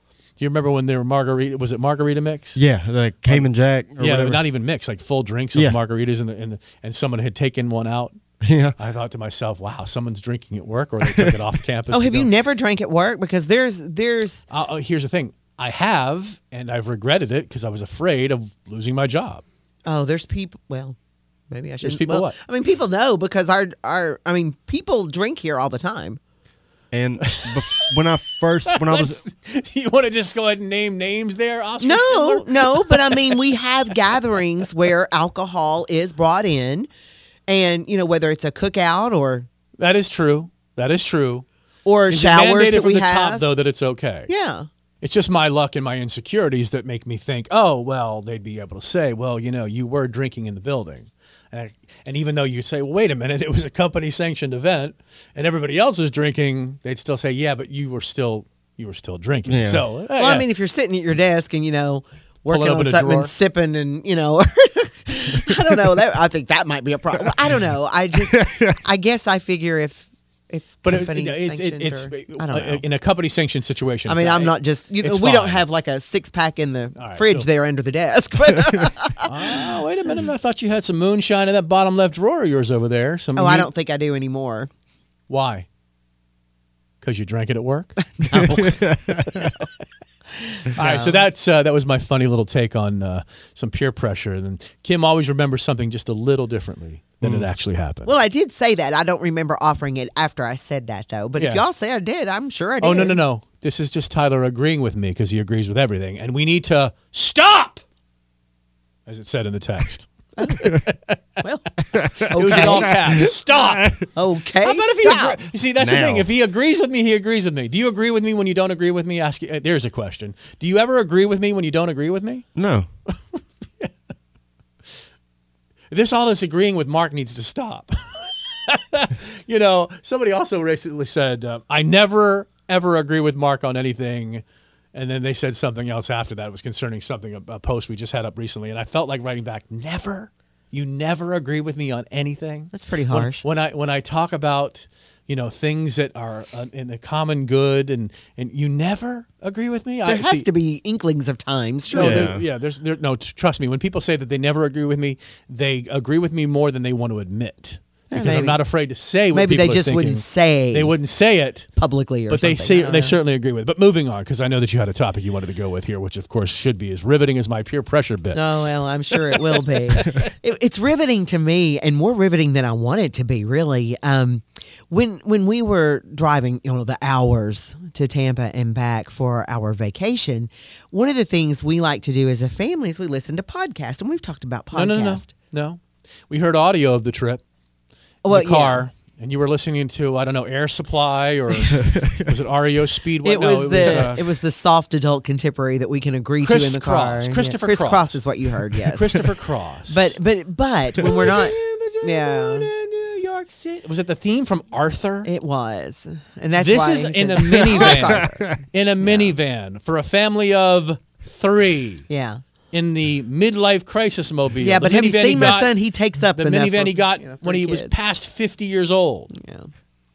Do you remember when they were margarita? Was it margarita mix? Yeah, the Cayman Jack. Or yeah. whatever. Not even mix, like full drinks of Yeah. margaritas, and the, and the, and someone had taken one out. yeah. I thought to myself, wow, someone's drinking at work, or they took it off campus. Oh, to have you go- never drank at work? Because there's there's Uh, uh, here's the thing. I have, and I've regretted it because I was afraid of losing my job. oh there's people. Well, maybe I should. people well, what? I mean, people know because our our I mean, people drink here all the time. And bef- when I first when I was you want to just go ahead and name names there, Oscar? No, Schindler? no, but I mean, we have gatherings where alcohol is brought in, and you know whether it's a cookout or that is true. That is true. or Is it showers mandated that from we the have. top, though, that it's okay. Yeah, It's just my luck and my insecurities that make me think, oh, well, they'd be able to say, well, you know, you were drinking in the building. And, and even though you say, well, wait a minute, it was a company sanctioned event and everybody else was drinking, they'd still say, yeah, but you were still you were still drinking. Yeah. So, uh, well, I mean, if you're sitting at your desk and you know working Pulling on open a something drawer. and sipping, and you know, I don't know. That I think that might be a problem. I don't know. I just, I guess I figure if It's But it, company you know, it's it, it's uh, sanctioned or- I don't know. in a company sanctioned situation. I mean, it's- I'm not just. You know, it's we don't fine. have like a six pack in the right, fridge so- there under the desk. But Oh, wait a minute! I thought you had some moonshine in that bottom left drawer of yours over there. Some oh, I don't think I do anymore. Why? Because you drank it at work. All right, so that's uh, that was my funny little take on uh, some peer pressure. And Kim always remembers something just a little differently than it actually happened. Well, I did say that. I don't remember offering it after I said that though. But if Yeah. y'all say I did, I'm sure I did. oh no, no, no! This is just Tyler agreeing with me because he agrees with everything, and we need to stop, as it said in the text. Well, It was in all caps. Stop. okay. How about if he stop. agree- you see that's the Now. thing. If he agrees with me, he agrees with me. Do you agree with me when you don't agree with me? Ask. Uh, there's a question. Do you ever agree with me when you don't agree with me? No. This all this agreeing with Mark needs to stop. you know, somebody also recently said, uh, "I never ever agree with Mark on anything." And then they said something else after that. It was concerning something a, a post we just had up recently, and I felt like writing back. Never, you never agree with me on anything. That's pretty When- harsh. When, I when I talk about you know things that are uh, in the common good, and and you never agree with me. There I, has see- to be inklings of times. no, Surely. there- yeah. Yeah. there's there, no. t- Trust me, when people say that they never agree with me, they agree with me more than they want to admit because I'm maybe. not afraid to say. What Maybe they people are just wouldn't thinking. say. They wouldn't say it. publicly, or But they something. see, I don't they know. certainly agree with. it. But moving on, because I know that you had a topic you wanted to go with here, which of course should be as riveting as my peer pressure bit. Oh well, I'm sure it will be. it, it's riveting to me, and more riveting than I want it to be. Really, um, when when we were driving, you know, the hours to Tampa and back for our vacation, one of the things we like to do as a family is we listen to podcasts, and we've talked about no, podcasts. no, no, no, no. We heard audio of the trip, in Well, the yeah. car, and you were listening to I don't know Air Supply or was it REO Speedway? It No, was the uh, it was the soft adult contemporary that we can agree to in the car. Criss-cross. Christopher Chris Cross. Cross is what you heard, yes. Christopher Cross. but but but when we're not, yeah, New York City. Was it the theme from Arthur? it was, and that's this why is he in a said- minivan. in a minivan for a family of three yeah. in the midlife crisis mobile. Yeah, The but have you minivan he seen my got- son? He takes up The enough minivan for, he got you know, for when he was kids. past 50 years old Yeah,